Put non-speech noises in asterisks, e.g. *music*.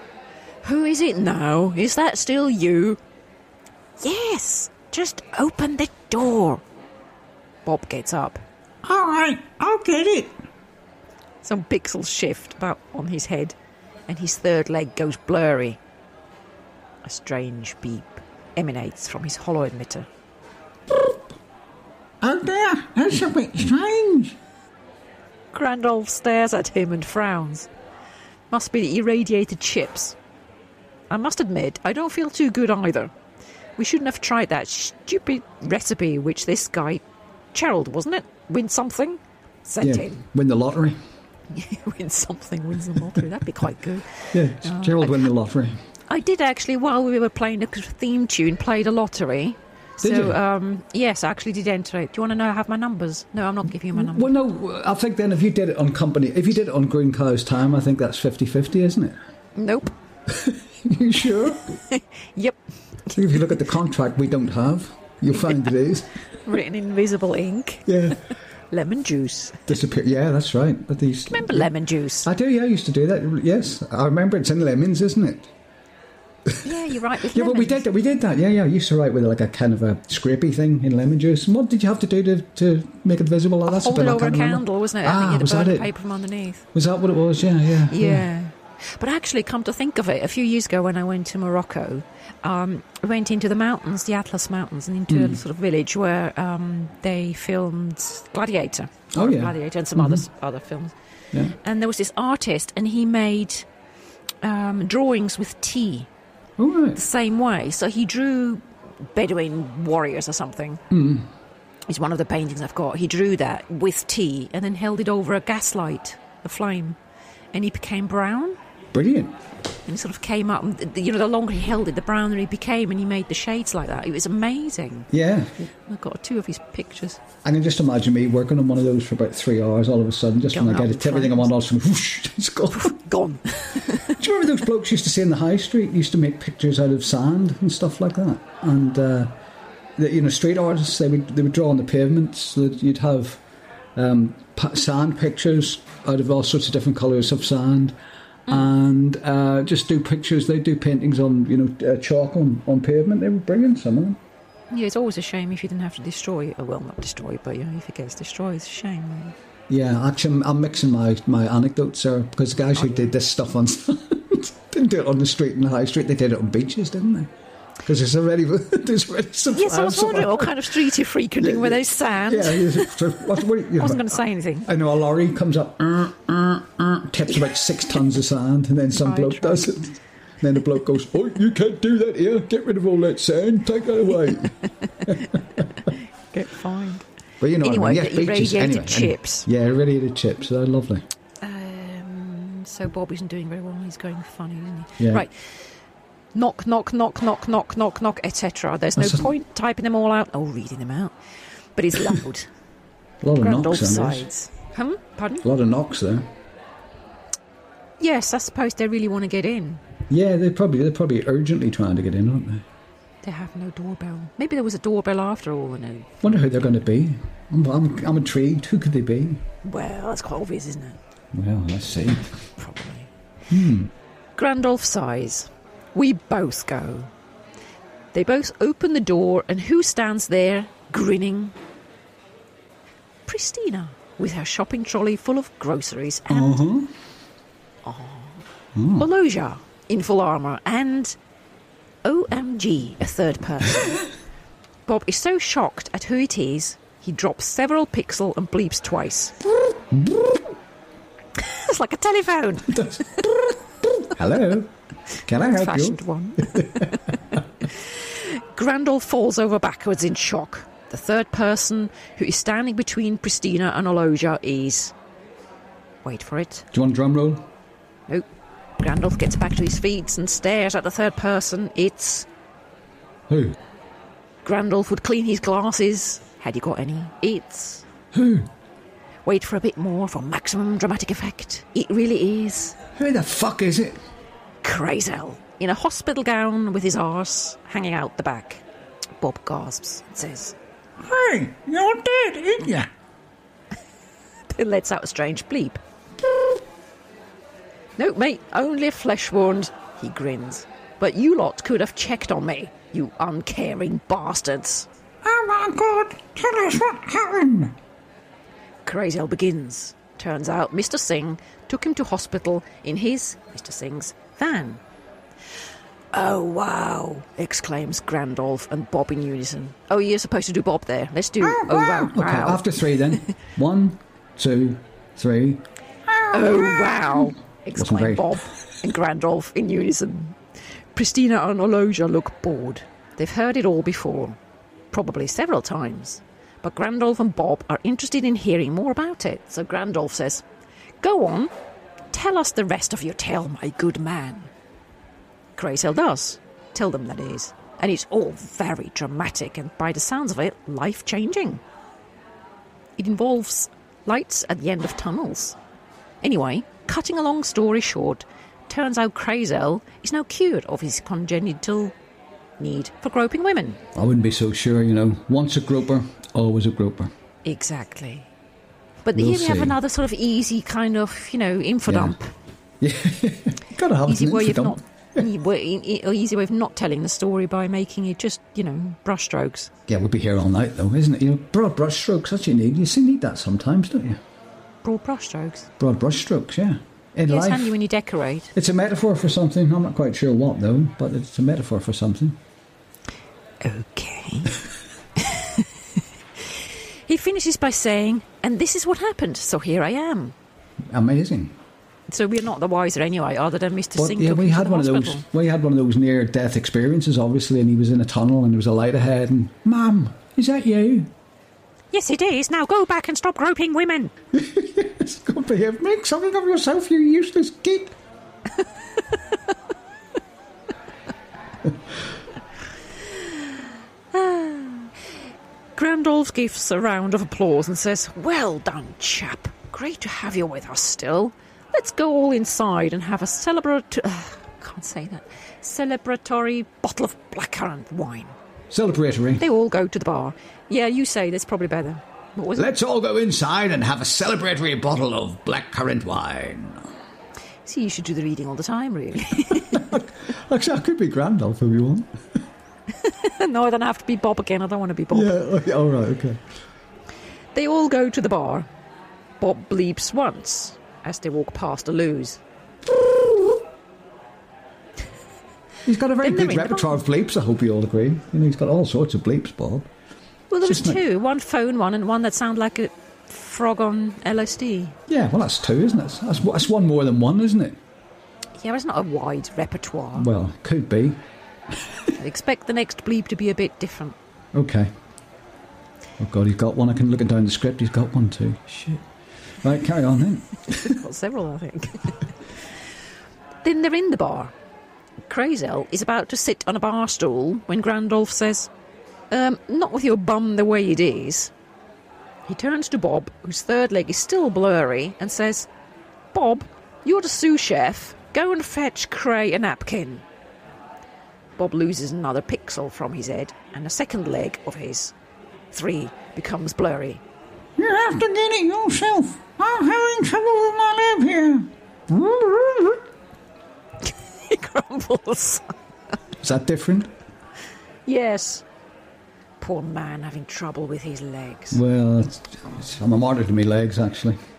Who is it now? Is that still you? Yes! Just open the door! Bob gets up. All right, I'll get it. Some pixels shift about on his head, and his third leg goes blurry. A strange beep emanates from his hollow emitter. Oh dear, that's a bit strange. Grandolph stares at him and frowns. Must be the irradiated chips. I must admit, I don't feel too good either. We shouldn't have tried that stupid recipe which this guy, Gerald, wasn't it? Win something? Sent Yeah. him. *laughs* Win the lottery. win something, wins the lottery. That'd be quite good. Yeah. Gerald win the lottery. I did actually, while we were playing the theme tune, play the lottery. Did so you? Um, yes, I actually did enter it. Do you want to know? I have my numbers. No, I'm not giving you my numbers. Well, no, I think then if you did it on company, if you did it on Green Colours time, I think that's 50 50, isn't it? Nope. *laughs* You sure? Yep. if you look at the contract we don't have, you'll find it is. Written in invisible ink. Yeah. Lemon juice. Disappear. Yeah, that's right. But these. Remember lemon juice? I do, yeah, I used to do that. Yes, I remember it's in lemons, isn't it? yeah, you're right. With Yeah, but we did lemons. that. We did that. Yeah, yeah. I used to write with like a kind of a scrapey thing in lemon juice. And what did you have to do to, to make it visible? Oh, that's Hold a it bit I over a can't remember. candle, wasn't it? I Ah, think you had was to burn that the it? paper from underneath. Was that what it was? Yeah, yeah. Yeah. But actually, come to think of it, a few years ago when I went to Morocco, um, I went into the mountains, the Atlas Mountains, and into Mm. a sort of village where um, they filmed Gladiator. Oh, yeah. Mm-hmm. Gladiator and some other, other films. Yeah. And there was this artist, and he made um, drawings with tea All right. the same way. So he drew Bedouin warriors or something. Mm-hmm. It's one of the paintings I've got. He drew that with tea and then held it over a gaslight, a flame, and he became brown. Brilliant. And it sort of came up. And th- you know, the longer he held it, the browner he became, and he made the shades like that. It was amazing. Yeah. I've got two of his pictures. I can just imagine me working on one of those for about three hours. All of a sudden, just when Going I get up it, everything I want, all of a sudden, whoosh, *laughs* it's gone. *laughs* Gone. Do you remember those blokes used to see in the high street used to make pictures out of sand and stuff like that? And uh, the, you know, street artists they would they would draw on the pavements so that you'd have um, pa- sand pictures out of all sorts of different colours of sand, Mm. and uh, just do pictures. They do paintings on you know uh, chalk on, on pavement. They were brilliant. Some of them. yeah, it's always a shame if you didn't have to destroy it. Oh, well, not destroy it, but you know, if it gets destroyed, it's a shame. Really. Yeah, actually, I'm- I'm mixing my, my anecdotes there because the guys who did this stuff on *laughs* didn't do it on the street and the high street. They did it on beaches, didn't they? Because there's already *laughs* there's already some. Yes, I was some- *laughs* wondering what kind of street you're frequenting where there's sand. Yeah, yes, so what, what, you I wasn't know, going to say anything. I know a lorry comes up, uh, uh, uh, tips about six tons of sand, and then some Right, bloke right. does it. And then the bloke goes, "Oh, you can't do that here. Get rid of all that sand. Take that *laughs* away." *laughs* Get fined. But you know, what I Anyway, mean. yeah, the beaches, irradiated anyway, anyway. chips. Yeah, irradiated chips. They're lovely. Um, so Bob isn't doing very well. He's going funny, isn't he? Yeah. Right. Knock, knock, knock, knock, knock, knock, knock, etc. There's no That's a- point typing them all out or reading them out. But it's loud. A lot of Grand knocks. there is. offsides. Hmm? Pardon? A lot of knocks there. Yes, I suppose they really want to get in. Yeah, they're probably they're probably urgently trying to get in, aren't they? They have no doorbell. Maybe there was a doorbell after all. And a, Wonder who they're going to be. I'm, I'm, I'm intrigued. Who could they be? well, that's quite obvious, isn't it? Well, let's see. Probably. Hmm. Grandolph sighs. We both go. They both open the door, and who stands there, grinning? Pristina, with her shopping trolley full of groceries, and Ah. Uh-huh. Hmm. Bologna in full armour, and OMG, a third person. *laughs* Bob is so shocked at who it is, he drops several pixel and bleeps twice. it's like a telephone. Hello. Can I help you? fashioned one. *laughs* Grandall falls over backwards in shock. The third person who is standing between Pristina and Oloja is. Wait for it. Do you want a drum roll? Nope. Grandolph gets back to his feet and stares at the third person. It's. Who? Grandolph would clean his glasses. Had he got any? It's. Who? Wait for a bit more for maximum dramatic effect. It really is. Who the fuck is it? Crazel. In a hospital gown with his arse hanging out the back. Bob gasps and says. Hey, you're dead, ain't ya? It lets out a strange bleep. No, mate, only a flesh wound. He grins. But you lot could have checked on me, you uncaring bastards. Oh my god, tell us what happened. Crazel begins. Turns out Mr. Singh took him to hospital in his, Mr. Singh's, van. Oh, wow, exclaims Grandolph and Bob in unison. Oh, you're supposed to do Bob there. Let's do. Oh, Oh, wow, Okay, wow. after three then. *laughs* One, two, three. *laughs* Oh, wow! Wasn't very- exclaimed Bob and Grandolph in unison. Pristina and Oloja look bored. They've heard it all before, probably several times. But Grandolph and Bob are interested in hearing more about it, so Grandolph says, Go on, tell us the rest of your tale, my good man. Crazel does. Tell them that is. And it's all very dramatic and, by the sounds of it, life changing. It involves lights at the end of tunnels. Anyway, cutting a long story short, turns out Crazel is now cured of his congenital need for groping women. I wouldn't be so sure, you know. Once a grouper, always a grouper. Exactly. But We'll here we have see. another sort of easy kind of, you know, info Yeah. dump. Gotta have Easy an way of infidel. not. e- *laughs* way- e- or easy way of not telling the story by making it just, you know, brushstrokes. Yeah, we'll be here all night though, isn't it? You know, broad brush strokes, that's what you need. You see, need that sometimes, don't you? Broad brushstrokes. Broad brush strokes, yeah. In Yeah, It's handy life, when you decorate. it's a metaphor for something. I'm not quite sure what though, but it's a metaphor for something. Okay. *laughs* *laughs* he finishes by saying, and this is what happened, so here I am. Amazing. So we're not the wiser anyway, other than Mr. But Singh. yeah, took we him to had the one of those. hospital. We had one of those near-death experiences, obviously, and he was in a tunnel and there was a light ahead. And ma'am, is that you? *laughs* Yes, it is. Now go back and stop groping women. It's going to be here. Make something of yourself, you useless git. Grandolph gives a round of applause and says, Well done, chap. Great to have you with us still. Let's go all inside and have a celebratory. *sighs* can't say that. Celebratory bottle of blackcurrant wine. Celebratory. They all go to the bar. Yeah, you say that's probably better. What was it? Let's all go inside and have a celebratory bottle of blackcurrant wine. See, you should do the reading all the time, really. *laughs* Actually, I could be Grandolph if you want. no, I don't have to be Bob again. I don't want to be Bob. *laughs* Yeah, okay, all right, okay. They all go to the bar. Bob bleeps once as they walk past a lose. He's got a very Then they're big in the repertoire of bleeps, I hope you all agree. You know, he's got all sorts of bleeps, Bob. Well, there was Just like- two one phone one and one that sounded like a frog on LSD. Yeah, well, that's two, isn't it? That's, that's one more than one, isn't it? Yeah, it's not a wide repertoire. Well, could be. Expect the next bleep to be a bit different. Okay. Oh, God, he's got one. I can look down the script. He's got one, too. Shit. Right, carry on then. Got several, I think. *laughs* then they're in the bar. Crazel is about to sit on a bar stool when Grandolph says, um, Not with your bum the way it is. He turns to Bob, whose third leg is still blurry, and says, Bob, you're the sous chef. Go and fetch Cray a napkin. Bob loses another pixel from his head, and a second leg of his three becomes blurry. *laughs* You have to get it yourself. I'm having trouble with my lab here. He grumbles. Is that different? Yes. Poor man having trouble with his legs. Well, it's, it's, I'm a martyr to my legs, actually.